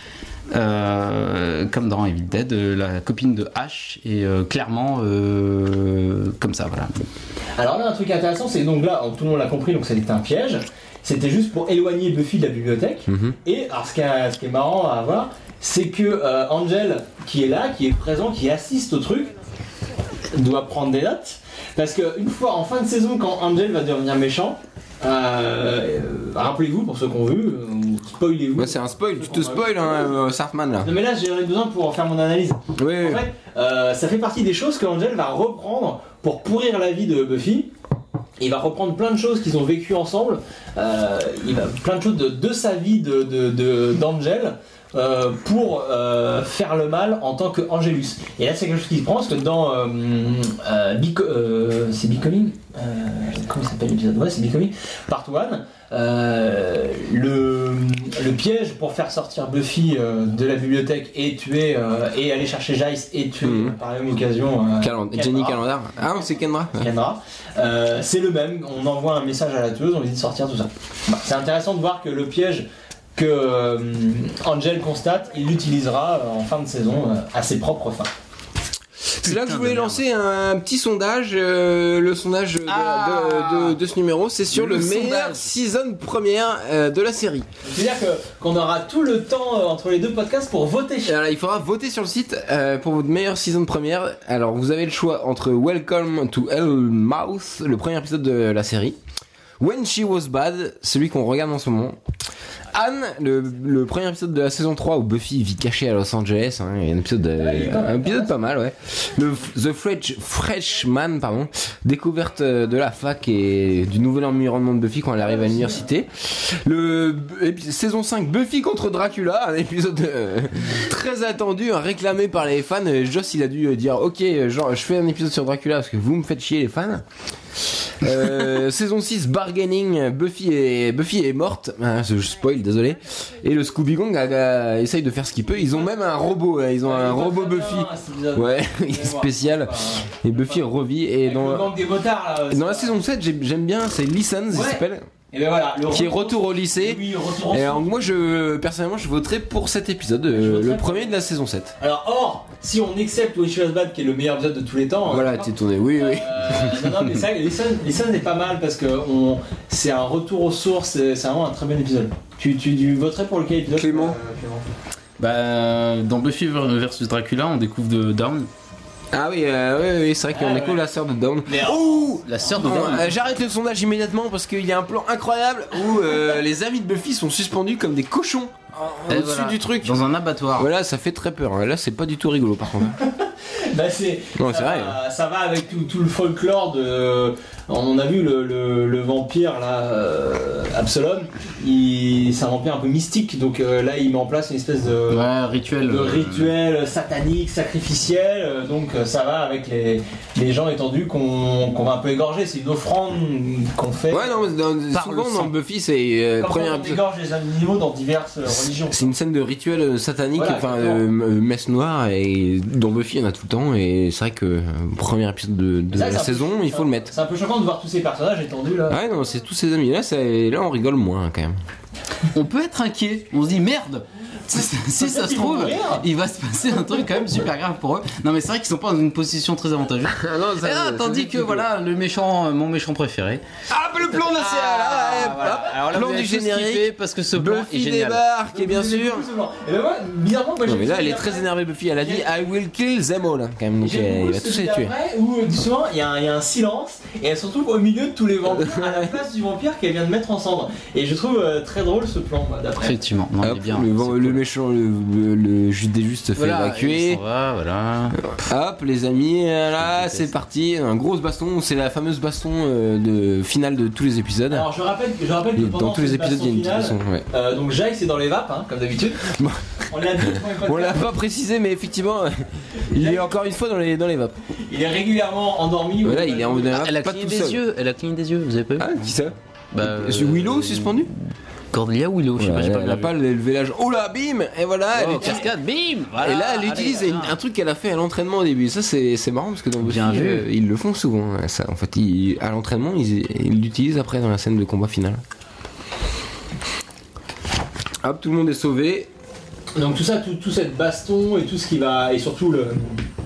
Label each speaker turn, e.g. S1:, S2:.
S1: Euh, comme dans Evil Dead, euh, la copine de Ash est euh, clairement euh, comme ça, voilà.
S2: Alors là, un truc intéressant, c'est donc là, oh, tout le monde l'a compris, donc c'était un piège. C'était juste pour éloigner Buffy de la bibliothèque.
S3: Mhm.
S2: Et alors, ce qui est, ce qui est marrant à voir, c'est que euh, Angel, qui est là, qui est présent, qui assiste au truc, doit prendre des notes. Parce que une fois en fin de saison, quand Angel va devenir méchant, euh, euh, rappelez-vous pour ceux qui ont vu, euh, ou spoilez-vous.
S3: Ouais, Bah, c'est un spoil, tu te spoil, hein, euh, Sartman là.
S2: non mais là, j'en ai besoin pour en faire mon analyse.
S3: Oui,
S2: En fait, euh, ça fait partie des choses que Angel va reprendre pour pourrir la vie de Buffy. Il va reprendre plein de choses qu'ils ont vécues ensemble, Euh, il va, plein de choses de, de sa vie d'Angel de, de, d'Angel, euh, pour euh, faire le mal en tant que Angelus. Et là, c'est quelque chose qui se prend parce que dans euh, euh, Beco- euh, c'est Becoming, Euh, comment il s'appelle l'épisode Ouais, c'est Becoming, Part 1. euh, le, le piège pour faire sortir Buffy euh, de la bibliothèque et tuer euh, et aller chercher Giles et tuer
S3: Mhm.
S2: par la même occasion euh,
S3: Caland- Jenny
S2: Kendra.
S3: Calendar. Ah non, c'est Kendra.
S2: Kendra. Euh, c'est le même, on envoie un message à la tueuse, on lui dit de sortir tout ça. Bah, c'est intéressant de voir que le piège que euh, Angel constate, il l'utilisera euh, en fin de saison euh, à ses propres fins.
S3: C'est là que je
S1: Putain
S3: voulais
S1: de merde.
S3: lancer un petit sondage, euh, le sondage de, la-
S1: Ah.
S3: de, de- de ce numéro, c'est sur le,
S1: Le
S3: meilleur
S1: sondage.
S3: season première euh, de la série.
S2: C'est-à-dire que, qu'on aura tout le temps euh, entre les deux podcasts pour voter.
S3: Et alors, il faudra voter sur le site euh, pour votre meilleure season première. Alors vous avez le choix entre Welcome to Hellmouth, le premier épisode de la série, When She Was Bad, celui qu'on regarde en ce moment, Anne, le, le premier épisode de la saison 3 où Buffy vit cachée à Los Angeles, hein, il y a un épisode, de- un épisode pas mal, ouais. Le, The Fresh, Freshman, pardon, découverte euh, de la fac et du nouvel environnement de Buffy quand elle arrive à l'université. Le épi- saison 5 Buffy contre Dracula, un épisode euh, très attendu, hein, réclamé par les fans. Euh, Joss il a dû euh, dire ok, euh, genre je fais un épisode sur Dracula parce que vous me faites chier les fans. Euh, saison 6 Bargaining, euh, Buffy est, Buffy est morte, Ah, je spoil désolé. Et le Scooby Gong euh, essaye de faire ce qu'il peut. Ils ont même un robot, là. ils ont un robot Buffy. Ouais, il est spécial. Et Buffy revit et
S2: Et dans... Le
S3: dans,
S2: manque des motards là.
S3: dans la saison 7 j'ai- j'aime bien c'est Lissans il
S2: Ouais.
S3: s'appelle
S2: Et ben voilà, le
S3: qui est retour au lycée.
S2: Oui, retour en
S3: Et
S2: sous.
S3: alors, moi je personnellement je voterai pour cet épisode
S2: Je
S3: euh,
S2: voterai
S3: le
S2: pour-
S3: premier de la saison 7.
S2: Alors, or, si on accepte Wish Was Bad qui est le meilleur épisode de tous les temps,
S3: Voilà,
S2: hein,
S3: t'es tourné. Oui oui.
S2: Euh, non, non, mais ça, les scènes, les scènes, c'est pas mal parce que on, c'est un retour aux sources, c'est c'est vraiment un très bon épisode. Tu, tu, tu voterais pour lequel épisode
S3: Clément.
S2: Euh,
S1: Bah, dans Buffy versus Dracula, on découvre de Down,
S3: Ah oui, euh, oui, oui, c'est vrai qu'on
S2: Ah,
S3: découvre
S2: ouais.
S3: la sœur de Dawn.
S2: Mais-
S3: Ouh
S1: la sœur de
S3: Bon,
S1: Down.
S3: euh, J'arrête le sondage immédiatement parce qu'il y a un plan incroyable où euh, les amis de Buffy sont suspendus comme des cochons
S1: Et
S3: au-dessus
S1: voilà.
S3: du truc.
S1: Dans un abattoir.
S3: Voilà, ça fait très peur. hein. Là, c'est pas du tout rigolo par contre. Euh,
S2: Bah, c'est,
S3: Non,
S2: ça
S3: c'est vrai. hein.
S2: va- ça va avec tout, tout le folklore de. On a vu le, le- le vampire là, euh, Absalom, il- c'est un vampire un peu mystique, donc euh, là il met en place une espèce de.
S1: Ouais, rituel.
S2: de
S1: euh,
S2: rituel satanique, sacrificiel, euh, donc euh, ça va avec les, les gens étendus qu'on qu'on va un peu égorger, c'est une offrande qu'on fait.
S3: Ouais, non, mais dans-
S1: Par le
S3: souvent
S1: sang.
S3: dans Buffy, c'est euh,
S2: Comme
S3: premier
S2: on
S3: épisode.
S2: égorge les animaux dans diverses euh, religions.
S3: C'est une scène de rituel euh, satanique,
S2: Voilà,
S3: enfin
S2: exactement.
S3: euh, m- messe noire et dans Buffy il y en a tout le temps et c'est vrai que euh, premier épisode de, de
S2: Ça,
S3: la
S2: c'est un peu
S3: saison
S2: choquant.
S3: il faut le mettre. Ah,
S2: C'est un peu choquant de voir tous ces personnages étendus là.
S3: Ouais non c'est tous ces amis là c'est là on rigole moins quand même.
S1: On peut être inquiet. On se dit merde. Si, si ça se
S2: Ils vont
S1: trouve,
S2: mourir.
S1: il va se passer un truc quand même super grave pour eux. Non, mais c'est vrai qu'ils sont pas dans une position très avantageuse.
S3: Ah non
S1: Et là, tandis que voilà, le méchant, euh, mon méchant préféré.
S3: Ah le plan de la
S1: Ah,
S3: hop,
S1: voilà.
S3: hop,
S1: Alors là,
S3: plan
S1: vous avez
S3: du
S1: tous
S3: générique.
S1: kiffé parce que ce plan est
S3: Buffy
S1: génial.
S3: débarque et bien
S2: Vous aimez
S3: sûr.
S2: beaucoup ce genre. Et ben moi, bizarrement, moi,
S3: Non
S2: j'ai
S3: mais là
S2: vu
S3: elle est
S2: celui
S3: très
S2: d'après.
S3: énervée Buffy elle a dit I will kill them all hein, quand même donc
S2: J'ai
S3: euh,
S2: beaucoup
S3: il va tous
S2: celui
S3: les tuer.
S2: d'après Où euh, souvent il y, a un- il y a un silence et elle se retrouve au milieu de tous les vampires à la place du vampire qu'elle vient de mettre ensemble. Et je trouve euh, très drôle ce plan moi, d'après.
S1: Effectivement, non, il
S3: Hop,
S1: est bien.
S3: le,
S1: c'est
S3: le
S1: cool.
S3: méchant le, le, le juge des justes se fait
S1: Voilà,
S3: évacuer.
S1: il s'en va, voilà.
S3: Hop les amis, euh, là
S1: déteste.
S3: c'est parti, un gros baston, c'est la fameuse baston euh, de finale de tous les épisodes.
S2: Alors je rappelle, je rappelle que
S3: Et
S2: pendant
S3: dans tous les
S2: cette
S3: épisodes il y a une petite
S2: baston
S3: baston.
S2: finale,
S3: ouais.
S2: euh, donc Jacques c'est dans les vapes hein, comme d'habitude. On l'a dit au premier podcast,
S3: On l'a pas précisé mais effectivement il est encore une fois dans les, dans les vapes.
S2: il est régulièrement endormi.
S3: Voilà il est en
S1: Ah, elle a
S3: pas
S1: cligné
S3: tout
S1: des
S3: seul.
S1: yeux, elle a cligné des yeux, vous avez pas vu
S3: Ah qui ça
S1: Bah,
S3: C'est Willow
S1: euh,
S3: suspendu
S1: Cordelia ou Willow, je sais pas, j'ai pas
S3: Elle a
S1: bien
S3: pas
S1: vu.
S3: le le vélage. Oh là bim Et voilà elle
S1: Oh,
S3: utilise-
S1: cascade, bim
S3: Et
S1: voilà,
S3: là, elle
S1: Ah, allez,
S3: utilise
S1: voilà.
S3: une- un truc qu'elle a fait à l'entraînement au début. Ça, c'est c'est marrant parce que dans Buffy,
S1: Bien vu.
S3: euh, ils le font souvent. hein, Ça, en fait, ils- à l'entraînement, ils ils l'utilisent après dans la scène de combat finale. Hop, tout le monde est sauvé.
S2: Donc tout ça, tout, tout cette baston et tout ce qui va et surtout le